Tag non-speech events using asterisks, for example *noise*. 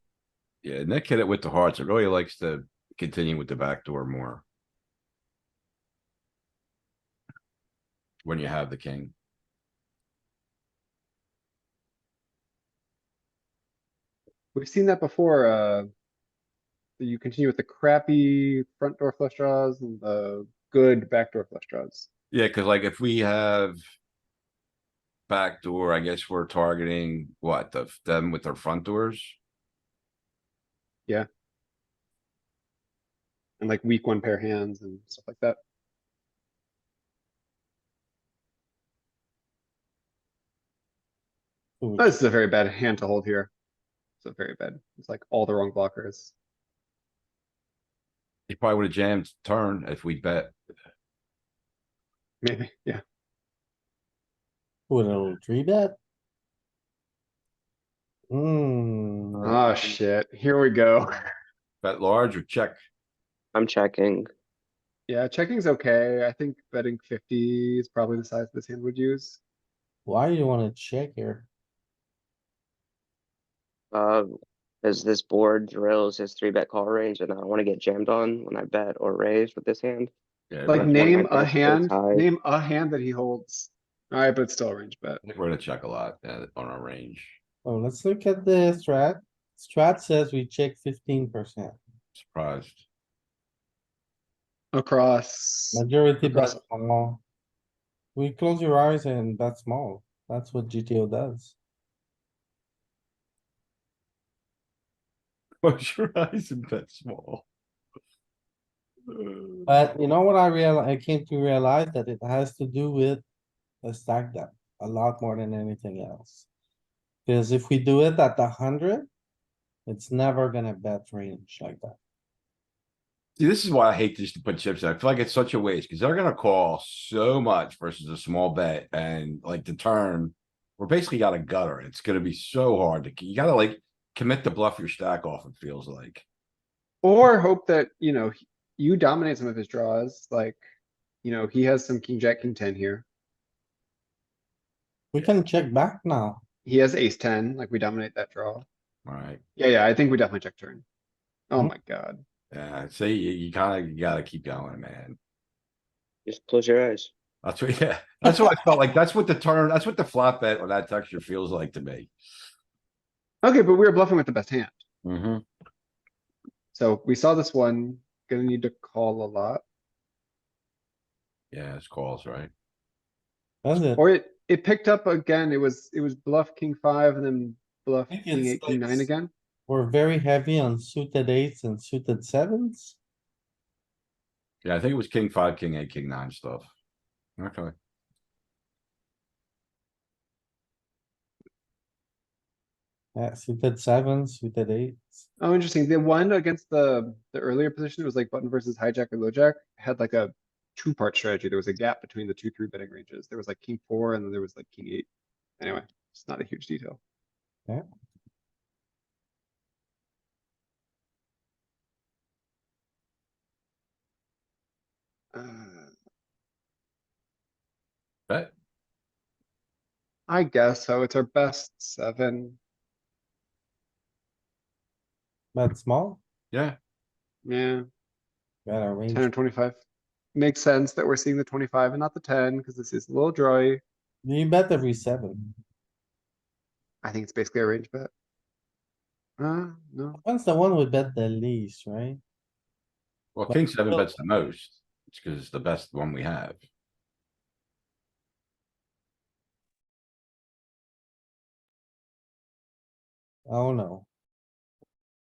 Yeah, and that kid with the hearts, it really likes to continue with the back door more. When you have the king. We've seen that before, uh. You continue with the crappy front door flush draws and the good backdoor flush draws. Yeah, cuz like if we have. Back door, I guess we're targeting what, the, them with their front doors? And like weak one pair hands and stuff like that. Ooh. Oh, This is a very bad hand to hold here. It's a very bad, it's like all the wrong blockers. He probably would have jammed turn if we bet. Maybe, *laughs* yeah. With a little three bet? Hmm. Oh shit, here we go. *laughs* Bet large or check. I'm checking. Yeah, checking's okay. I think betting fifty is probably the size this hand would use. Why do you wanna check here? Uh, as this board drills his three bet call range, and I want to get jammed on when I bet or raise with this hand. Yeah, Like we're na- gonna- name I a guess, is hand, high. name a hand that he holds. Alright, but it's still a range bet. I think We're gonna check a lot uh, on our range. Oh, let's look at the strat. Strat says we check fifteen percent. Surprised. *laughs* Across, Majority bet Because- small. We close your eyes and that's small. That's what GTO does. Close your eyes and bet small. Uh, But you know what I real, I came to realize that it has to do with the stack depth a lot more than anything else. Cause if we do it at the hundred, it's never gonna bet range like that. See, this is why I hate just to put chips in. I feel like it's such a waste because they're gonna call so much versus a small bet and like the turn. We're basically got a gutter. It's gonna be so hard to, you gotta like commit to bluff your stack off, it feels like. or hope that, you know, he- you dominate some of his draws, like, you know, he has some king, jack, king ten here. We can check back now. He has ace ten, like we dominate that draw. Alright, Yeah, yeah, I think we definitely check turn. Oh Mhm. my god, yeah, see, you, you kinda, you gotta keep going, man. Just close your eyes. That's what, *laughs* yeah, that's what I felt like. That's what the turn, that's what the flop bet on that texture feels like to me. okay, but we were bluffing with the best hand, Mm-hmm. so we saw this one, gonna need to call a lot. Yeah, it's calls, right? That's it. Or it, it picked up again, it was, it was bluff king five and then bluff think king it's eight, king nine like- again. We're very heavy on suited eights and suited sevens. Yeah, I think it was king five, king eight, king nine stuff. Okay. Yeah, suited sevens, suited eights. Oh, interesting. The one against the, the earlier position, it was like button versus hijack or LoJack, had like a two-part strategy. There was a gap between the two, three betting ranges. There was like king four and then there was like king eight. Anyway, it's not a huge detail. Uh, Bet. I guess so. It's our best seven. That's small. Yeah, Yeah. Got a Ten or range. twenty-five. Makes sense that we're seeing the twenty-five and not the ten, because this is a little drawy. You bet every seven. I think it's basically a range bet. Uh, no, When's the one we bet the least, right? well, Well, king seven well- bets the most. It's cuz it's the best one we have. Oh no.